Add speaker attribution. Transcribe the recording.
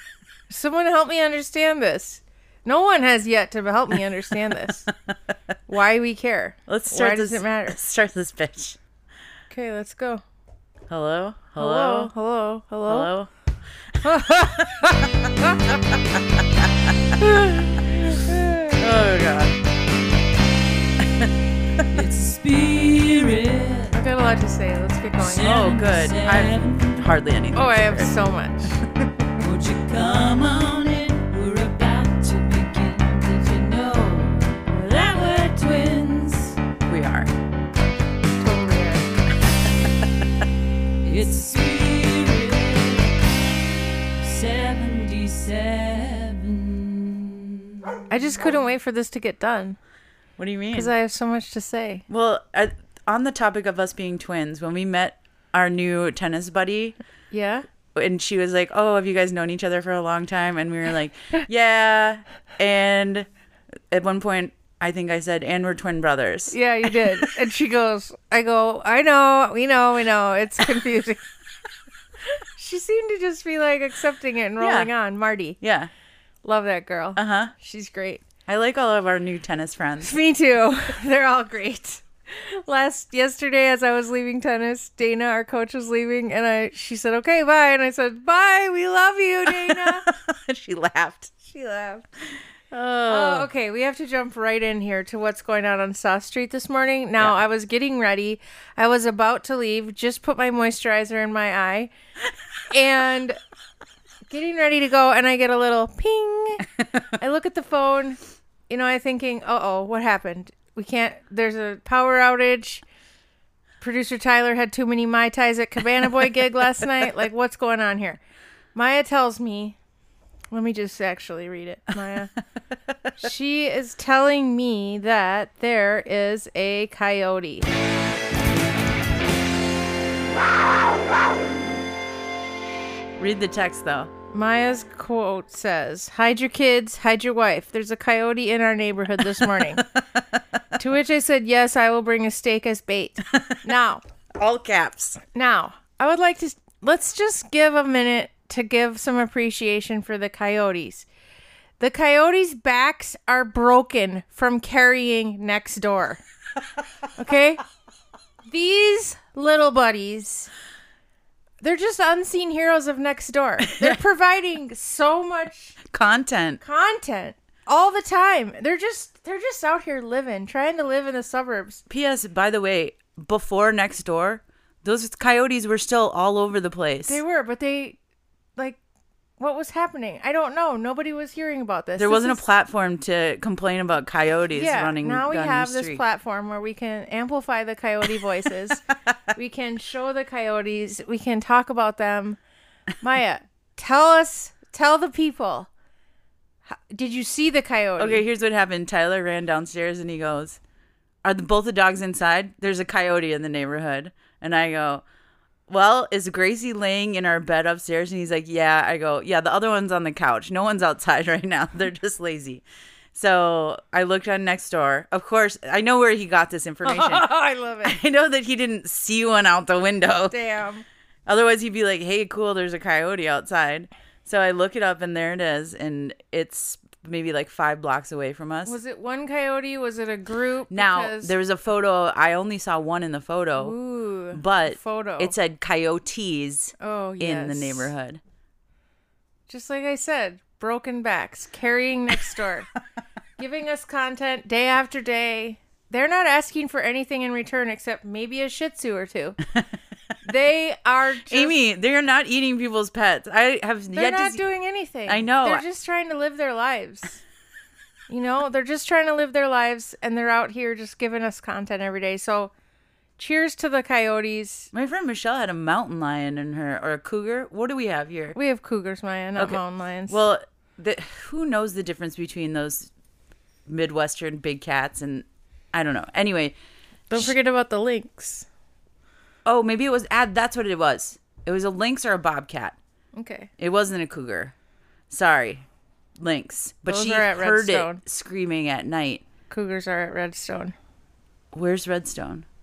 Speaker 1: Someone help me understand this. No one has yet to help me understand this. Why we care?
Speaker 2: Let's start
Speaker 1: Why
Speaker 2: this.
Speaker 1: does it matter?
Speaker 2: Start this bitch.
Speaker 1: Okay, let's go.
Speaker 2: Hello. Hello.
Speaker 1: Hello. Hello.
Speaker 2: Hello.
Speaker 1: Hello.
Speaker 2: Oh god.
Speaker 3: Spirit.
Speaker 1: I've got a lot to say. Let's get going.
Speaker 2: Oh good. I've hardly anything.
Speaker 1: Oh, I have so much.
Speaker 3: Won't you come on in? We're about to begin. Did you know that we're twins?
Speaker 2: We are.
Speaker 1: Totally are.
Speaker 3: It's Spirit 77.
Speaker 1: I just couldn't wait for this to get done
Speaker 2: What do you mean?
Speaker 1: because I have so much to say.
Speaker 2: Well, uh, on the topic of us being twins, when we met our new tennis buddy,
Speaker 1: Yeah.
Speaker 2: and she was like, "Oh, have you guys known each other for a long time?" And we were like, "Yeah." And at one point, I think I said, "And we're twin brothers."
Speaker 1: Yeah, you did. And she goes, I go, I know, we know, we know. It's confusing. she seemed to just be like accepting it and rolling
Speaker 2: Yeah.
Speaker 1: on. Marty,
Speaker 2: Yeah.
Speaker 1: love that girl.
Speaker 2: Uh huh.
Speaker 1: She's great.
Speaker 2: I like all of our new tennis friends.
Speaker 1: Me too. They're all great. Last yesterday, as I was leaving tennis, Dana, our coach, was leaving, and I she said, "Okay, bye," and I said, "Bye, we love you, Dana."
Speaker 2: she laughed.
Speaker 1: she laughed.
Speaker 2: Oh.
Speaker 1: Oh, okay. We have to jump right in here to what's going on on South Street this morning. Now, I was getting ready. I was about to leave, just put my moisturizer in my eye, and getting ready to go, and I get a little ping. I look at the phone. You know, I'm thinking, uh oh, what happened? We can't, there's a power outage. Producer Tyler had too many Mai Tais at Cabana Boy gig last night. Like, what's going on here? Maya tells me, let me just actually read it. Maya. she is telling me that there is a coyote.
Speaker 2: Read the text though.
Speaker 1: Maya's quote says, Hide your kids, hide your wife. There's a coyote in our neighborhood this morning. to which I said, Yes, I will bring a steak as bait. now,
Speaker 2: All caps.
Speaker 1: now, I would like to let's just give a minute to give some appreciation for the coyotes. The coyotes' backs are broken from carrying next door. Okay? These little buddies, they're just unseen heroes of next door. They're providing so much
Speaker 2: Content.
Speaker 1: content all the time. They're just they're just out here living, trying to live in the suburbs.
Speaker 2: P.S. By the way, before next door, those coyotes were still all over the place.
Speaker 1: They were, but they like what was happening? I don't know. Nobody was hearing about this.
Speaker 2: there
Speaker 1: This
Speaker 2: wasn't
Speaker 1: is-
Speaker 2: a platform to complain about coyotes
Speaker 1: yeah,
Speaker 2: running
Speaker 1: Now we
Speaker 2: down
Speaker 1: have
Speaker 2: your
Speaker 1: this
Speaker 2: street.
Speaker 1: platform where we can amplify the coyote voices. we can show the coyotes. We can talk about them. Maya, tell us, tell the people. h- Did you see the coyote?
Speaker 2: Okay, here's what happened. Tyler ran downstairs and he goes, "Are the, both the dogs inside? There's a coyote in the neighborhood." And I go, "Well, is Gracie laying in our bed upstairs?" And he's like, "Yeah." I go, "Yeah, the other one's on the couch. No one's outside right now. They're just lazy." So I looked on next door. Of course, I know where he got this information.
Speaker 1: I love it.
Speaker 2: I know that he didn't see one out the window.
Speaker 1: Damn.
Speaker 2: Otherwise, he'd be like, "Hey, cool, there's a coyote outside." So I look it up, and there it is, and it's maybe like five blocks away from us.
Speaker 1: Was it one coyote? Was it a group?
Speaker 2: Now
Speaker 1: Because-
Speaker 2: there was a photo. I only saw one in the photo,
Speaker 1: Ooh,
Speaker 2: but
Speaker 1: photo.
Speaker 2: it said coyotes
Speaker 1: oh,
Speaker 2: in the
Speaker 1: yes.
Speaker 2: neighborhood.
Speaker 1: Just like I said, broken backs, carrying next door, giving us content day after day. They're not asking for anything in return except maybe a shih tzu or two. they are just,
Speaker 2: Amy, they are not eating people's pets. I have
Speaker 1: they're
Speaker 2: yet to
Speaker 1: not
Speaker 2: see-
Speaker 1: doing anything.
Speaker 2: I know.
Speaker 1: They're just trying to live their lives. you know, they're just trying to live their lives and they're out here just giving us content every day. So cheers to the coyotes.
Speaker 2: My friend Michelle had a mountain lion in her or a cougar. What do we have here?
Speaker 1: We have cougars, Maya, not
Speaker 2: Okay.
Speaker 1: mountain lions.
Speaker 2: Well, the, who knows the difference between those midwestern big cats and I don't know. Anyway,
Speaker 1: don't forget about the lynx.
Speaker 2: oh maybe it was. Ah, that's what it was. It was a lynx or a bobcat.
Speaker 1: Okay.
Speaker 2: It wasn't a cougar. Sorry. Lynx. But
Speaker 1: Those
Speaker 2: she
Speaker 1: are at
Speaker 2: heard
Speaker 1: Redstone.
Speaker 2: it screaming at night.
Speaker 1: Cougars are at Redstone.
Speaker 2: Where's Redstone?